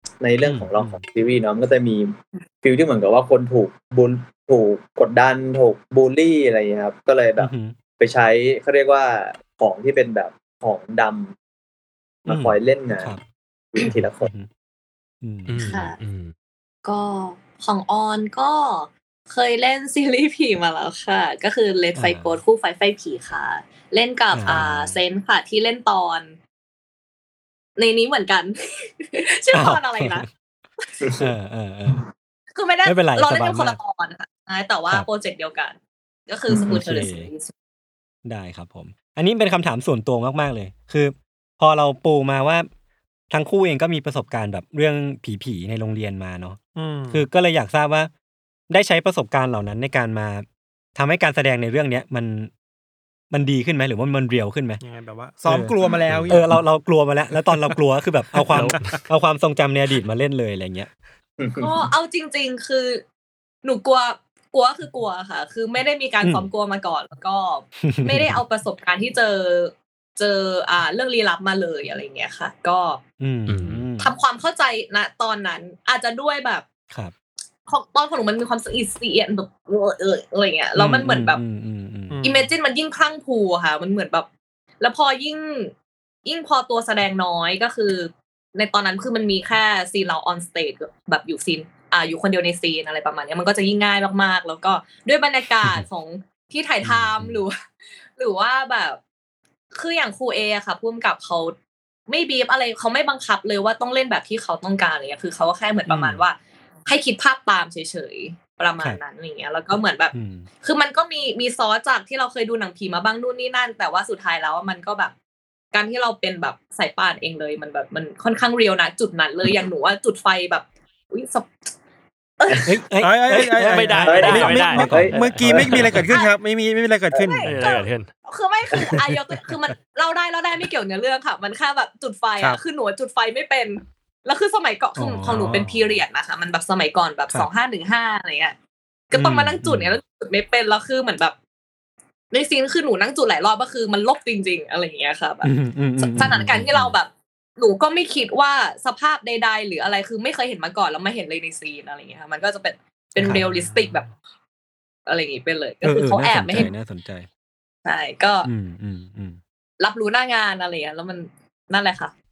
ในเรื่องของลองของซีรีส์เนาะมันก็จะมีฟิลที่เหมือนกับว่าคนถูกบูลถูกกดดันถูกบูลลี่อะไรอย่างเงี้ยครับ ก็เลยแบบ อืม ไปใช้เขาเรียกว่าของที่เป็นแบบของดำมา อืม คอยเล่นงาน ครับ ทีละคน อืม อืม ค่ะ อืม ก็ของออนก็เคยเล่นซีรีส์ผีมาแล้วค่ะ ก็คือเลดไฟโกดคู่ไฟไฟผีค่ะ เล่นกับ อ่า อ่าเซนค่ะที่เล่นตอน ในนี้เหมือนกัน ชื่อตอนอะไรนะ เออเออเออ คือไม่ได้ ไม่เป็นไร เราเล่นเป็น สบายมาก คนละตอนค่ะใช่แต่ว่า ครับ โปรเจกต์เดียวกัน ก็คือส โอ มุด เค เทอร์ซีส ได้ครับผม อันนี้เป็นคำถามส่วนตัวมาก ๆ เลย คือ พอเราปูมาว่าทั้งคู่เองก็มีประสบการณ์แบบเรื่องผีๆในโรงเรียนมาเนาะ อืม คือก็เลยอยากทราบว่า ได้ใช้ประสบการณ์เหล่านั้นในการมาทำให้การแสดงในเรื่องเนี้ยมันมันดีขึ้นไหมหรือว่ามันเรียวขึ้นไหม ยังไงแบบว่าซ้อมกลัวมาแล้ว เออเราเรากลัวมาแล้ว แล้วตอนเรากลัวก็คือแบบเอาความ เอาความทรงจำในอดีตมาเล่นเลยอะไรเงี้ย ก็เอาจริง ๆ คือ หนูกลัวกลัวคือกลัวค่ะ คือไม่ได้มีการ อืม ซ้อมกลัวมาก่อนแล้วก็ ไม่ได้เอาประสบการณ์ที่เจอเจออ่าเรื่องลี้ลับมาเลยอะไรอย่างเงี้ยค่ะ ก็ อืม ทำความเข้าใจนะตอนนั้นอาจจะด้วยแบบ ครับ ของตอนของหนูมันมีความละเอียดละเอียดแบบเออเอออะไรเงี้ยแล้วมันเหมือนแบบ มอืมอืมอืม อิมเมจินมันยิ่งพลั่งพรูอะค่ะ มันเหมือนแบบ แล้วพอยิ่งยิ่งพอตัวแสดงน้อยก็คือ ในตอนนั้นคือมันมีแค่ซีนเราออนสเตจแบบอยู่ซีนอ่าอยู่คนเดียวในซีนอะไรประมาณเนี้ยมันก็จะยิ่งง่ายมากๆ แล้วก็ด้วยบรรยาก าศ ของที่ถ่ายทำหรือว่าหรือว่าแบบ คืออย่างครูเออะค่ะพุ่มกับเขาไม่บีบอะไรเขาไม่บังคับเลยว่าต้องเล่นแบบที่เขาต้องการอะไรเลยคือเขาก็แค่เหมือนประมาณว่า ให้คิดภาพตามเฉยๆประมาณนั้นอย่างเงี้ยแล้วก็เหมือนแบบ อืม คือมันก็มีมีซอสจากที่เราเคยดูหนังผีมาบ้างนู่นนี่นั่น แต่ว่าสุดท้ายแล้วอะมันก็แบบ การที่เราเป็นแบบสายป่านเองเลยมันแบบมันค่อนข้างเรียวนะจุดนั้นเลยอย่างหนูว่าจุดไฟแบบอุ้ยสับ เฮ้ยเฮ้ย เอ้ยเอ้ยเอ้ยเอ้ย ไม่ได้ เฮ้ย ไม่ได้ เฮ้ย ไม่ได้ เฮ้ย เมื่อกี้ไม่มีอะไรเกิดขึ้นครับ ไม่มีไม่มีอะไรเกิดขึ้น ไม่ได้เกิดขึ้น คือไม่คือ อายกตัวคือมันเล่าได้เล่าได้ไม่เกี่ยวเนื้อเรื่องค่ะ มันแค่แบบจุดไฟ ครั อ่ะ บ คือหนูจุดไฟไม่เป็น แล้วคือสมัยก่อนคือของหนูเป็นพีเรียดนะคะมันแบบสมัยก่อนแบบ ครับ สองห้าหนึ่งห้าอะไรเงี้ยก็ต้องมานั่งจุดเนี่ยแล้วจุดไม่เป็นแล้วคือเหมือนแบบ ในซีนคือหนูนั่งจุดหลายรอบก็คือมันลบจริง ๆ อะไรอย่างเงี้ยค่ะแบบ อืมอืมอืม สถานการณ์ที่เราแบบ หนูก็ไม่คิดว่าสภาพใด ๆ หรืออะไรคือไม่เคยเห็นมาก่อนแล้วมาเห็นเลยในซีนอะไรอย่างเงี้ยค่ะมันก็จะเป็นเป็น ครับ เรียลลิสติกแบบ อะไรอย่างงี้ไปเลยก็ เออ คือ เออ เขาแอ น่าส บ น ไม่ ใจ ให้ น่าสนใจ ใช่ก็ อืมอืมอืม รับรู้หน้างานอะไรอย่างเงี้ยแล้วมันนั่นแหละค่ะ